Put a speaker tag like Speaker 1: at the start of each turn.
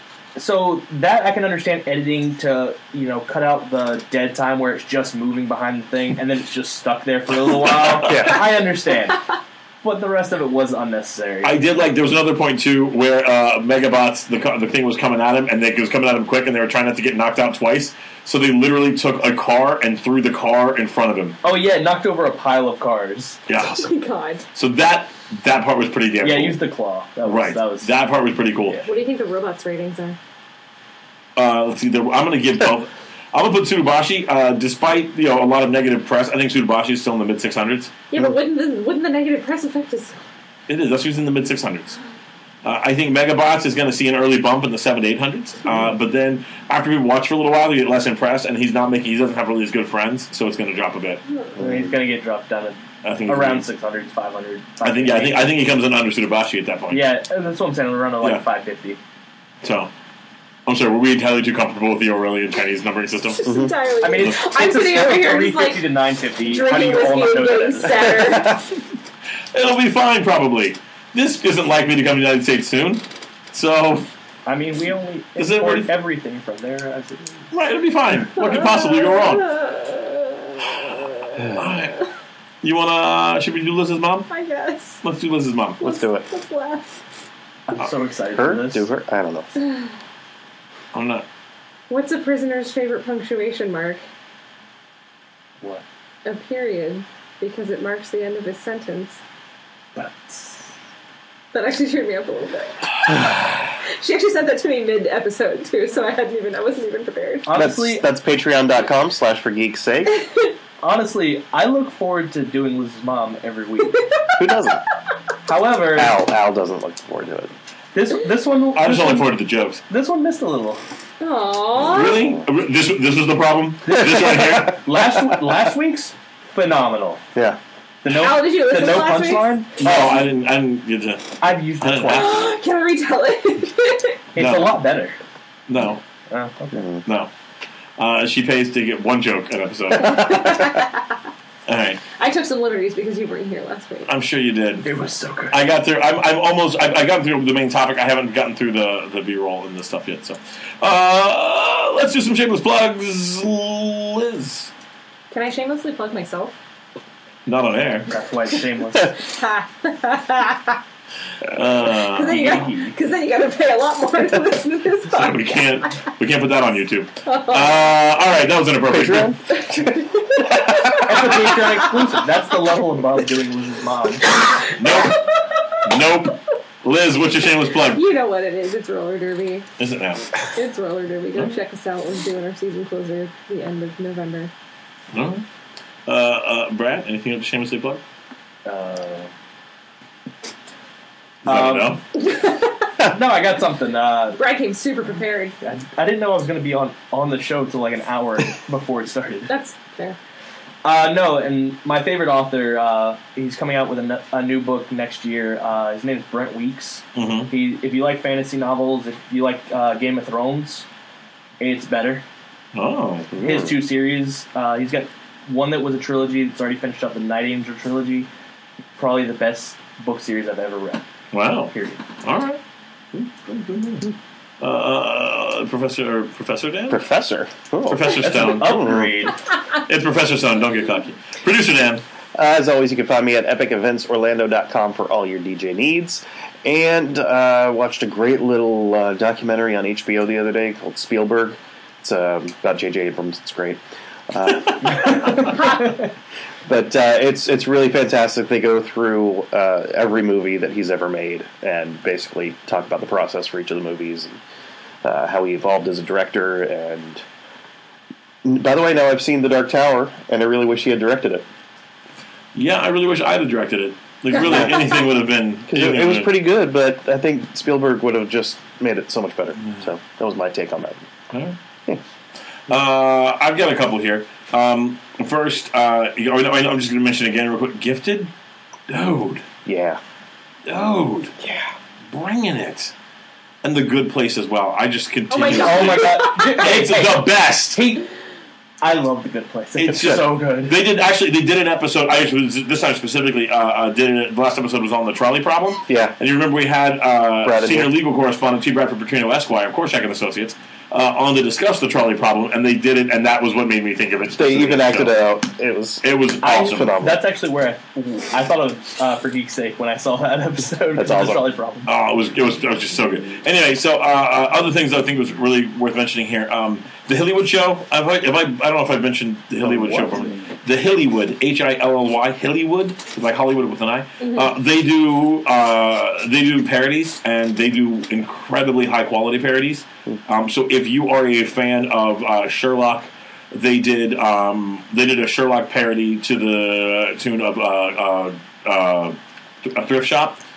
Speaker 1: So that I can understand editing to you know cut out the dead time where it's just moving behind the thing and then it's just stuck there for a little while.
Speaker 2: Yeah.
Speaker 1: I understand, but the rest of it was unnecessary.
Speaker 3: I did like there was another point too where uh, Megabots the co- the thing was coming at him and they, it was coming at him quick and they were trying not to get knocked out twice. So they literally took a car and threw the car in front of him.
Speaker 1: oh yeah, it knocked over a pile of cars.
Speaker 3: Yeah.
Speaker 4: Oh my God,
Speaker 3: So that that part was pretty damn
Speaker 1: Yeah,
Speaker 3: cool.
Speaker 1: use the claw. That was,
Speaker 3: right.
Speaker 1: That was
Speaker 3: that part was pretty cool.
Speaker 1: Yeah.
Speaker 4: what do you think the robots' ratings are?
Speaker 3: Uh, let's see. There, I'm going to give both. I'm going to put Tsubashi, uh, despite you know a lot of negative press. I think Tsubashi is still in the mid 600s.
Speaker 4: Yeah, but wouldn't the, wouldn't the negative press affect us?
Speaker 3: It is. That's who's in the mid 600s. Uh, I think Megabots is going to see an early bump in the seven to eight hundreds,
Speaker 1: Hmm.
Speaker 3: uh, but then after we watch for a little while, we get less impressed, and he's not making. He doesn't have really as good friends, so it's going to drop a bit.
Speaker 1: I mean, he's gonna get dropped down to
Speaker 3: I think
Speaker 1: around 600, 500.
Speaker 3: I think. Yeah, I think. I think he comes in under Tsubashi at that point.
Speaker 1: Yeah, that's what I'm saying. Around like
Speaker 3: Yeah.
Speaker 1: 550.
Speaker 3: So, I'm sorry. Were we entirely too comfortable with the Aurelian Chinese numbering system?
Speaker 4: Just entirely.
Speaker 1: I mean, it's,
Speaker 4: I'm
Speaker 1: it's a
Speaker 4: sitting
Speaker 1: scale
Speaker 4: over
Speaker 1: of
Speaker 4: here just
Speaker 1: 350
Speaker 4: like
Speaker 1: to 950. How do
Speaker 4: drinking
Speaker 1: you all
Speaker 4: whiskey and
Speaker 1: not know that?
Speaker 4: getting
Speaker 1: is?
Speaker 4: sadder.
Speaker 3: It'll be fine, probably. This isn't likely to come to the United States soon, so
Speaker 1: I mean, we only
Speaker 3: Is it
Speaker 1: import
Speaker 3: worth-
Speaker 1: everything from there. I think.
Speaker 3: Right, it'll be fine. What could possibly go wrong? You wanna? Should we do Liz's mom?
Speaker 4: I guess.
Speaker 3: Let's do Liz's mom.
Speaker 2: Let's do it.
Speaker 4: Let's laugh.
Speaker 1: I'm so excited for
Speaker 2: Her?
Speaker 1: this.
Speaker 2: Do her? I don't know.
Speaker 3: I'm not.
Speaker 4: What's a prisoner's favorite punctuation mark?
Speaker 1: What?
Speaker 4: A period, because it marks the end of his sentence.
Speaker 1: But
Speaker 4: That actually cheered me up a little bit. she actually said that to me mid episode too, so I hadn't even I wasn't even prepared.
Speaker 1: Honestly,
Speaker 2: that's, that's patreon.com slash for geek's sake.
Speaker 1: honestly, I look forward to doing Liz's mom every week.
Speaker 2: Who doesn't?
Speaker 1: However,
Speaker 2: Al. Al doesn't look forward to it.
Speaker 1: this this one
Speaker 3: I
Speaker 1: this,
Speaker 3: just only
Speaker 1: one
Speaker 3: forwarded the jokes.
Speaker 1: this one missed a little.
Speaker 4: Aww.
Speaker 3: Really? This this was the problem. This right here.
Speaker 1: Last last week's phenomenal.
Speaker 2: Yeah.
Speaker 1: The no,
Speaker 4: Al, did you listen
Speaker 1: the no
Speaker 4: to last
Speaker 1: punchline.
Speaker 3: No, I didn't. I didn't get to.
Speaker 1: I've used
Speaker 3: I
Speaker 1: it
Speaker 3: don't
Speaker 1: twice.
Speaker 4: Can I retell it?
Speaker 1: It's
Speaker 3: No.
Speaker 1: a lot better.
Speaker 3: No,
Speaker 1: Oh, okay.
Speaker 3: no. Uh, she pays to get one joke an episode. All right,
Speaker 4: I took some liberties because you weren't here last week.
Speaker 3: I'm sure you did.
Speaker 1: It was so good.
Speaker 3: I got through. I'm, I'm almost. I, I got through the main topic. I haven't gotten through the the B roll and the stuff yet. So, uh, let's do some shameless plugs. Liz,
Speaker 4: Can I shamelessly plug myself?
Speaker 3: not on air.
Speaker 1: That's why it's shameless.
Speaker 4: Ha.
Speaker 3: Uh,
Speaker 4: Because then you got to pay a lot more to listen to this
Speaker 3: so we
Speaker 4: podcast.
Speaker 3: can't. We can't put that on YouTube. Uh, all right, that was inappropriate.
Speaker 2: Patreon?
Speaker 1: That's a Patreon exclusive. That's the level above doing Liz's mom.
Speaker 3: Nope. nope. Liz, what's your shameless plug?
Speaker 4: You know what it is. It's roller derby.
Speaker 3: Is it now?
Speaker 4: It's roller derby. Go check us out. We're doing our season closer at the end of November.
Speaker 3: No. Uh, uh, Brad, anything else to shamelessly plug?
Speaker 1: Uh,
Speaker 3: I don't
Speaker 1: Um,
Speaker 3: know.
Speaker 1: no, I got something. Uh,
Speaker 4: Brad came super prepared.
Speaker 1: I, I didn't know I was going to be on, on the show till like an hour before it started.
Speaker 4: That's fair.
Speaker 1: Uh, no, and my favorite author, uh, he's coming out with a, n- a new book next year. Uh, his name is Brent Weeks.
Speaker 3: Mhm.
Speaker 1: He, if you like fantasy novels, if you like uh, Game of Thrones, it's better.
Speaker 3: Oh.
Speaker 1: His two series, uh, he's got one that was a trilogy that's already finished up, the Night Angel trilogy. Probably the best book series I've ever read.
Speaker 3: Wow.
Speaker 1: Period.
Speaker 3: All right. Uh, uh, Professor Professor Dan?
Speaker 2: Professor. Cool.
Speaker 3: Professor
Speaker 1: That's an
Speaker 3: Stone.
Speaker 1: upgrade.
Speaker 3: It's Professor Stone. Don't get cocky. Producer Dan.
Speaker 2: Uh, As always, you can find me at epiceventorlando.com for all your DJ needs. And uh, I watched a great little uh, documentary on HBO the other day called Spielberg. It's um about J.J. Abrams. It's great. Uh, but uh, it's it's really fantastic. They go through uh, every movie that he's ever made and basically talk about the process for each of the movies and uh, how he evolved as a director. And by the way, now I've seen The Dark Tower, and I really wish he had directed it.
Speaker 3: Yeah, I really wish I'd have directed it. Like really, anything would have been.
Speaker 2: It, it
Speaker 3: anything
Speaker 2: was
Speaker 3: would-
Speaker 2: pretty good, but I think Spielberg would have just made it so much better. So that was my take on that.
Speaker 3: Alright. Uh, I've got a couple here. Um, first, uh, you- oh, no, I'm just going to mention again real quick. Gifted, dude,
Speaker 2: Yeah,
Speaker 3: dude, yeah, bringing it, and the good place as well. I just continue.
Speaker 1: Oh my god! Hey,
Speaker 3: it's
Speaker 1: hey,
Speaker 3: the best.
Speaker 1: hey, I love the Good Place. It's,
Speaker 3: just-
Speaker 1: so good.
Speaker 3: They did actually. They did an episode. I was this time specifically. Uh, uh, did it, the last episode was on the trolley problem.
Speaker 2: Yeah.
Speaker 3: and you remember we had uh,
Speaker 2: Brad in
Speaker 3: senior
Speaker 2: here.
Speaker 3: legal correspondent T. Bradford Petrino Esquire of Korshak and Associates uh, on to discuss the trolley problem, and they did it, and that was what made me think of it.
Speaker 2: they
Speaker 3: specifically.
Speaker 2: even acted
Speaker 3: So,
Speaker 2: out. It was
Speaker 3: It was
Speaker 1: I-
Speaker 3: awesome.
Speaker 2: phenomenal.
Speaker 1: That's actually where I, I thought of uh, for geek's sake when I saw that episode.
Speaker 2: That's
Speaker 1: of
Speaker 2: awesome.
Speaker 1: The trolley problem.
Speaker 3: Oh, it was, it was it was just so good. Anyway, so uh, uh, other things I think was really worth mentioning here. Um, the Hillywood Show. Have I, have I, I don't know if I've mentioned the Hillywood
Speaker 1: what?
Speaker 3: Show. Before. The Hillywood, H I L L Y, Hillywood, like Hollywood with an I. Uh, they do uh, they do parodies and they do incredibly high quality parodies. Um, so if you are a fan of uh, Sherlock. They did. Um, they did a Sherlock parody to the tune of uh, uh, uh, a thrift shop.